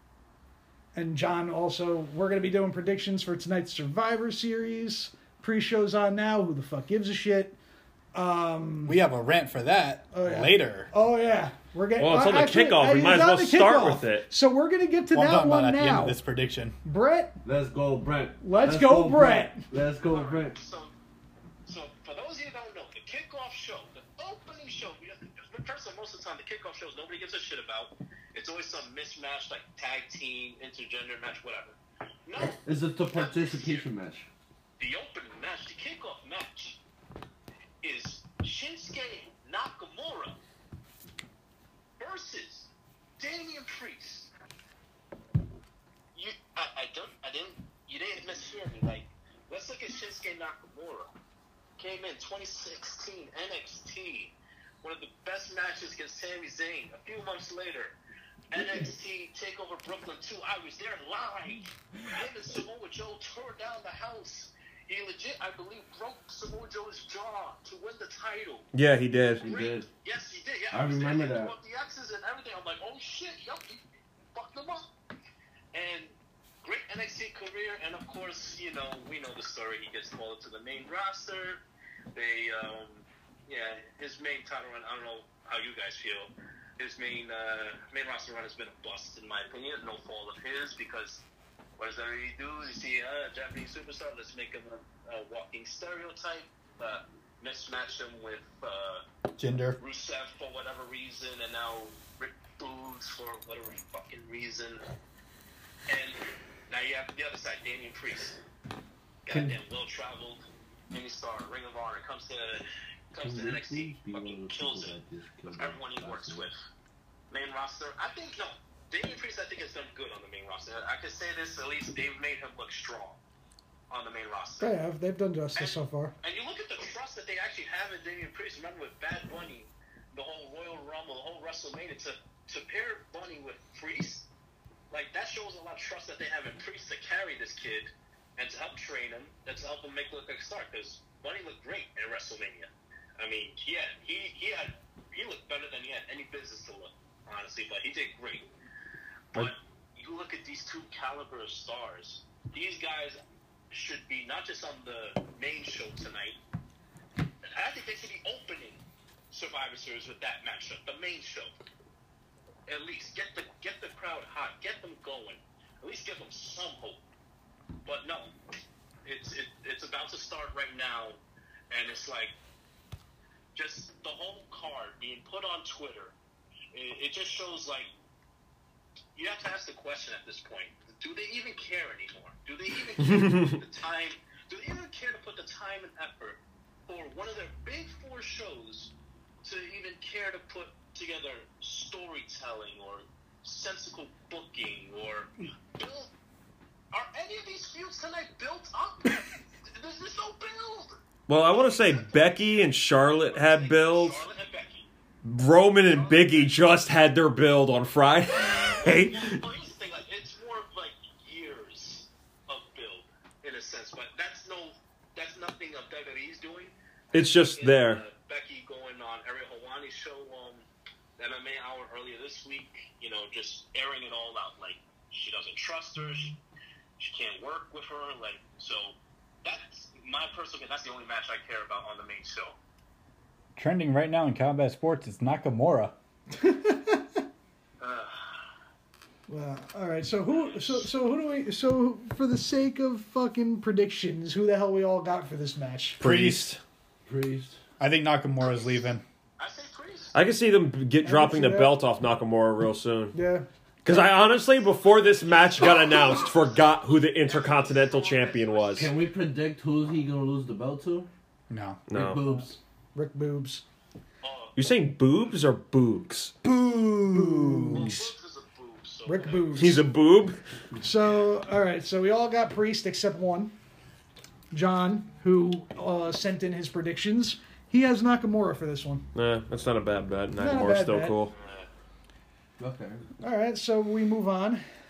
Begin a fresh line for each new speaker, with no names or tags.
And John also we're gonna be doing predictions for tonight's Survivor Series pre shows on now. Who the fuck gives a shit?
We have a rant for that
Oh, yeah.
later.
Oh yeah, we're getting.
Well, it's on the kickoff. We
it's
might as
on
well
the
start
kickoff.
with it.
So we're gonna get to
Well,
that
no,
one
not at the end
now.
of this prediction.
Brett,
Let's go, Brent.
Let's go,
Let's go, Brent.
So, so for those of you who don't know, the kickoff show, the opening show, we- first of all, most of the time, the kickoff shows nobody gives a shit about. It's always some mismatch, like tag team, intergender match, whatever. No,
Is it the participation match?
the opening match, the kickoff match, is Shinsuke Nakamura versus Damian Priest. You, I, I don't, I didn't, you didn't mishear me. Like, let's look at Shinsuke Nakamura. Came in 2016 NXT, one of the best matches against Sami Zayn. A few months later, NXT Takeover Brooklyn 2. I was there live. Him and Samoa Joe tore down the house. He legit, I believe, broke Samoa Joe's jaw to win the title.
Yeah, he did.
He did.
Yes, he did. Yeah,
I
was there.
remember
He threw
that.
up The X's and everything. I'm like, oh shit, yup, he fucked them up. And great NXT career, and of course, you know, we know the story. He gets called to the main roster. They, um, yeah, his main title run. I don't know how you guys feel. His main uh, main roster run has been a bust, in my opinion. No fault of his because. What does WWE do? You see, uh, Japanese superstar, let's make him a, a walking stereotype. Uh, mismatched him with uh,
Gender.
Rusev for whatever reason, and now Rick Boogs for whatever fucking reason. And now you have the other side, Damian Priest. Goddamn, well traveled, mini star, Ring of Honor, comes to comes to
Can
NXT,
Ricky be one of
fucking
those
kills
people
it.
that just kills
Everyone he
it?
works with, main roster. I think no, Damian Priest. I think has done good on the main roster. I could say this at least they've made him look strong on the main roster.
They have. They've done justice so far.
And you look at the trust that they actually have in Damian Priest. Remember with Bad Bunny, the whole Royal Rumble, the whole WrestleMania, to, to pair Bunny with Priest, like that shows a lot of trust that they have in Priest to carry this kid and to help train him and to help him make look like a star. Because Bunny looked great at WrestleMania. I mean, yeah, he he had he looked better than he had any business to look, honestly. But he did great. But you look at these two caliber of stars. These guys should be not just on the main show tonight. I think they should be opening Survivor Series with that matchup, the main show. At least get the get the crowd hot, get them going. At least give them some hope. But no, it's it, it's about to start right now, and it's like just the whole card being put on Twitter. It, it just shows like you have to ask the question at this point: Do they even care anymore? Do they even care to put the time? Do they even care to put the time and effort for one of their big four shows to even care to put together storytelling or sensical booking or build? Are any of these feuds tonight built up? There's there's no build.
Well, I want to say Becky and Charlotte had builds.
Charlotte and Becky.
Roman and Biggie just had their build on Friday.
Well, here's the thing, like, it's more of like years of build in a sense, but that's no, that's nothing of WWE's doing.
it's just
And,
there.
Uh, Becky going on Ariel Hawani's show, um, the MMA hour earlier this week. You know, just airing it all out. Like she doesn't trust her. She, she can't work with her. Like so, that's my personal. That's the only match I care about on the main show.
Trending right now in combat sports is Nakamura.
Well, all right. So who? So so who do we? So for the sake of fucking predictions, who the hell we all got for this match?
Priest.
Priest.
I think Nakamura's leaving.
I say Priest.
I can see them get dropping the belt off Nakamura real soon.
Yeah.
Because I honestly, before this match got announced, forgot who the Intercontinental Champion was.
Can we predict who's he gonna lose the belt to?
No.
Rick
No.
Boobs.
Rick Boobs.
Oh,
You saying boobs or boogs?
Boobs.
Boobs is a boob. So
Rick Boobs.
He's a boob.
So, all right. So we all got Priest except one, John, who uh, sent in his predictions. He has Nakamura for this one.
Nah, that's not a bad bet.
a
Nakamura's
bad
still
bet.
cool.
Okay.
All right. So we move on.